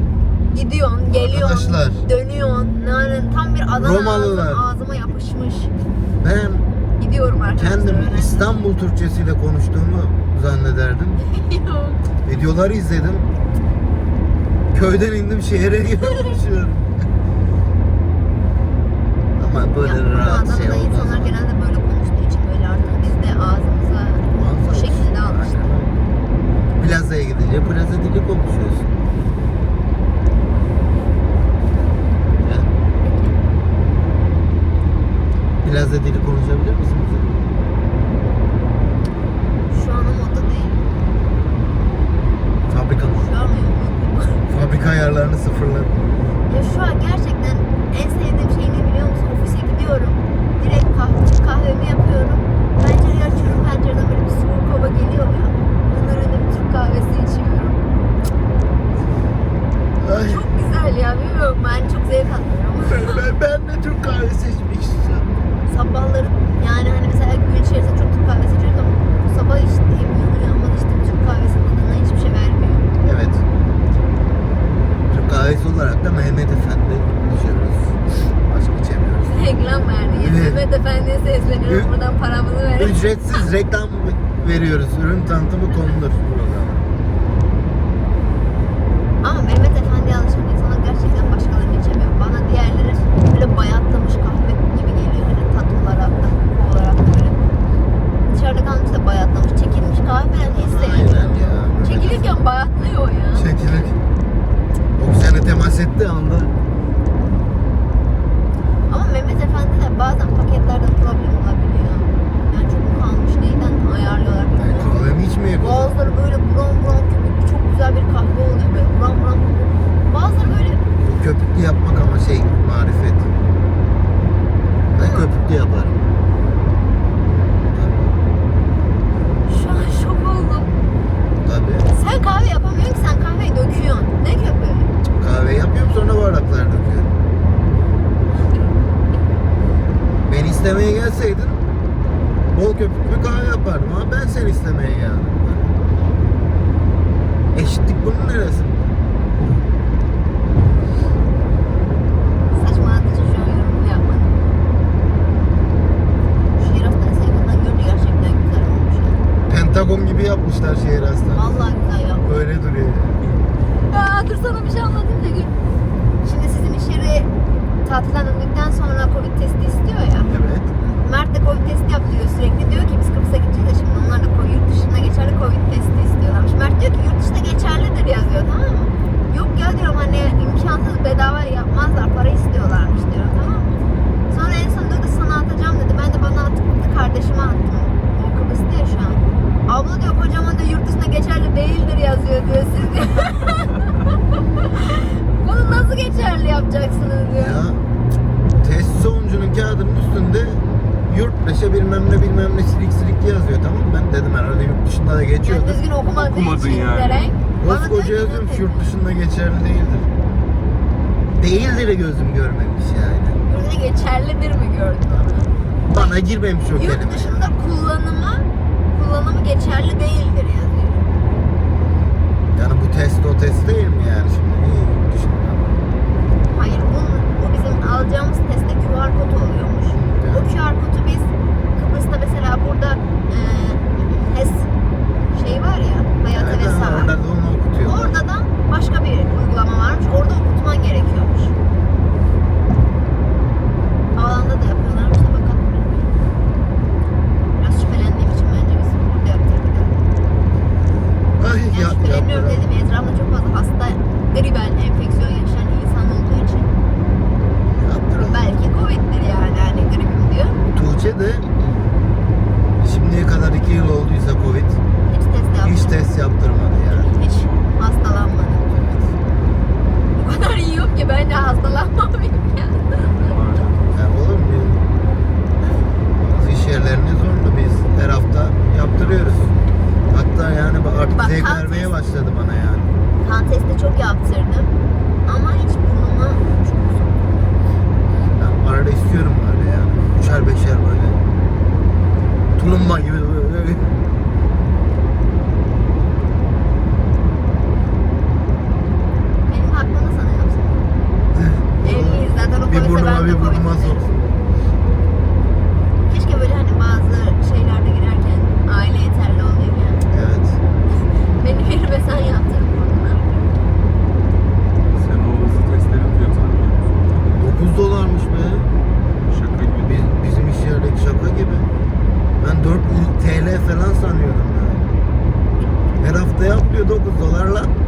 Gidiyorsun, geliyorsun, Arkadaşlar. dönüyorsun. Yani tam bir Adana Romalılar. ağzı- ağzıma yapışmış. ben Gidiyorum arkadaşlar. kendim öyle. İstanbul Türkçesiyle konuştuğumu zannederdim. Yok. Videoları izledim. Köyden indim şehre gibi konuşuyorum. ama böyle Ya, bu rahat şey Adana'da olmaz. insanlar genelde böyle konuştuğu için böyle artık biz de ağzımıza o şekilde almıştık. Aynen. Plazaya gidince plaza dili konuşuyorsun. Ya, Plaza dili konuşabilir misin bize? Şu an o modda değil. Fabrika mı? Şu an uykum var. Fabrika ayarlarını sıfırladım. Ya şu an gerçekten en sevdiğim şey ne biliyor musun? Ofise gidiyorum. Direkt kahve, kahvemi yapıyorum. Pencereyi açıyorum. Pencereden böyle bir soğuk hava geliyor ya. Onun önünde bir Türk kahvesi içiyorum. Ay, Çok güzel ya. Bilmiyorum ben çok zevk alıyorum. ben, ben, ben de Türk kahvesi içmek istiyorum. Sabahları yani hani mesela gün içerisinde çok Türk kahvesi içiyoruz ama bu sabah içtiğim, uyanır uyanmadan içtiğim Türk kahvesinin tadına hiçbir şey vermiyor. Evet. Türk kahvesi olarak da Mehmet Efendi içiyoruz. Başka içemiyoruz. Reklam verdi. Evet. Mehmet Efendi'ye sesleniyorum. Evet. Buradan paramızı verin. Ücretsiz reklam veriyoruz. Ürün tanıtımı konudur programı. Ama Mehmet Efendi alışan insanlar gerçekten başkalarını içemiyor. Bana diğerleri böyle bayatlamış kahve gibi geliyor. Hani tat olarak da, koku olarak da böyle. Dışarıda kalmış da bayatlamış. Çekilmiş kahve falan isteyen. Aynen ya. Çekilirken bayatlıyor ya. Çekilir. Oksijene temas ettiği anda Ama Mehmet Efendi de bazen paketlerden problem olabiliyor. Yani çok mu kalmış neyden ayarlıyorlar yani bilmiyorum. kahvemi içmeye koydum. Bazıları böyle buram buram köpüklü çok güzel bir kahve oluyor böyle buram buram köpüklü. Bazıları böyle Köpüklü yapmak ama şey marifet. Ben köpüklü yaparım. şu an şok oldum. Tabii. Sen kahve yapamıyorsun ki sen kahveyi döküyorsun. Ne köpüğü? Kahve yapıyorum sonra bardaklar döküyorum. Beni istemeye gelseydin bol köpüklü kahve yapardım ama ben seni istemeye geldim. Eşitlik bunun neresi? Saçmaladığı için şu an yorum bile yapmadım. Şu Eros'tan sevgimden gördüğü Pentagon gibi yapmışlar şehir hastanesi. Vallahi güzel ya. Öyle duruyor. Aa, dur sana bir şey anlatayım da gül. Şimdi sizin iş yeri tatilden döndükten sonra Covid testi istiyor ya. Evet. Mert de Covid testi yaptırıyor sürekli. Diyor ki biz Kıbrıs'a gideceğiz de şimdi onlar da ko- yurt dışında geçerli Covid testi istiyorlarmış. Mert diyor ki yurt dışında geçerlidir yazıyor tamam mı? Yok ya diyorum hani imkansız bedava yapmazlar para istiyorlarmış diyorum tamam mı? Sonra en son diyor ki sana atacağım dedi. Ben de bana attı kardeşime attım. O Kıbrıs'ta ya şu an. Abla diyor kocaman da yurt dışında geçerli değildir yazıyor diyor siz diyor. Bunu nasıl geçerli yapacaksınız diyor. Ya test sonucunun kağıdının üstünde yurt dışı bilmem ne bilmem ne silik silik yazıyor tamam mı? Ben dedim herhalde yurt dışında da geçiyor. Yani Hani düzgün okumadığı Okumadın için yani. direkt. Bana diyor ki, Koskoca yazıyormuş "Zaten yurt dışında geçerli değildir. Değildir gözüm görmemiş yani. Burada geçerlidir mi gördün onu? Bana girmemiş o kelime. Yurt dışında kullanımı, kullanımı geçerli değildir yazıyor. Yani bu test o test değil mi yani şimdi? Niye yurt dışında? Hayır bunun, bu bizim alacağımız testte QR kod oluyormuş. O QR kodu biz Kıbrıs'ta mesela burada e, HES şey var ya, Hayat Evet, Hevesa ama var. onlar da onu okutuyor. Orada da başka bir uygulama varmış, orada okutman gerekiyormuş. Havaalanında da yapıyorlarmış da bakalım. bilmiyorum. Biraz şüphelendiğim için bence biz burada yaptırdık. Ay, Yani ya- şüpheleniyorum yaptılar. dedim ya, etrafta çok fazla hasta gribel enfeksiyon yaşayan insan olduğu için Yaptılar. belki Covid'dir yani hani gribim diyor. Tuğçe de şimdiye kadar 2 yıl olduysa Covid Hiç test yapmadı. hiç test yaptırmadı yani. Hiç hastalanmadı. O kadar iyi yok ki bence hastalanmamayayım yani. Ya oğlum biz bazı iş yerlerine zorlu biz her hafta yaptırıyoruz. Hatta yani bu artık Bak, zevk kan vermeye testi. başladı bana yani. Kan testi çok yaptırdım ama hiç burnuma çok Ben arada istiyorum böyle yani. Üçer beşer böyle. Tulumba gibi böyle. Benim hakkımda sanıyorum sen. Evliyiz zaten o bir polise ben burnuma de bir burnuma Covid'im sok. derim. Keşke böyle hani bazı şeylerde girerken aile yeterli olayım yani. Evet. Beni yerime sen yaptırdın burnuna. Sen o hızlı testlerin fiyatını biliyor musun? 9 dolarmış be. Şaka gibi. Biz- bizim iş yerdeki şaka gibi. Ben 4 TL falan sanıyordum ya. Her hafta yapıyor 9 dolarla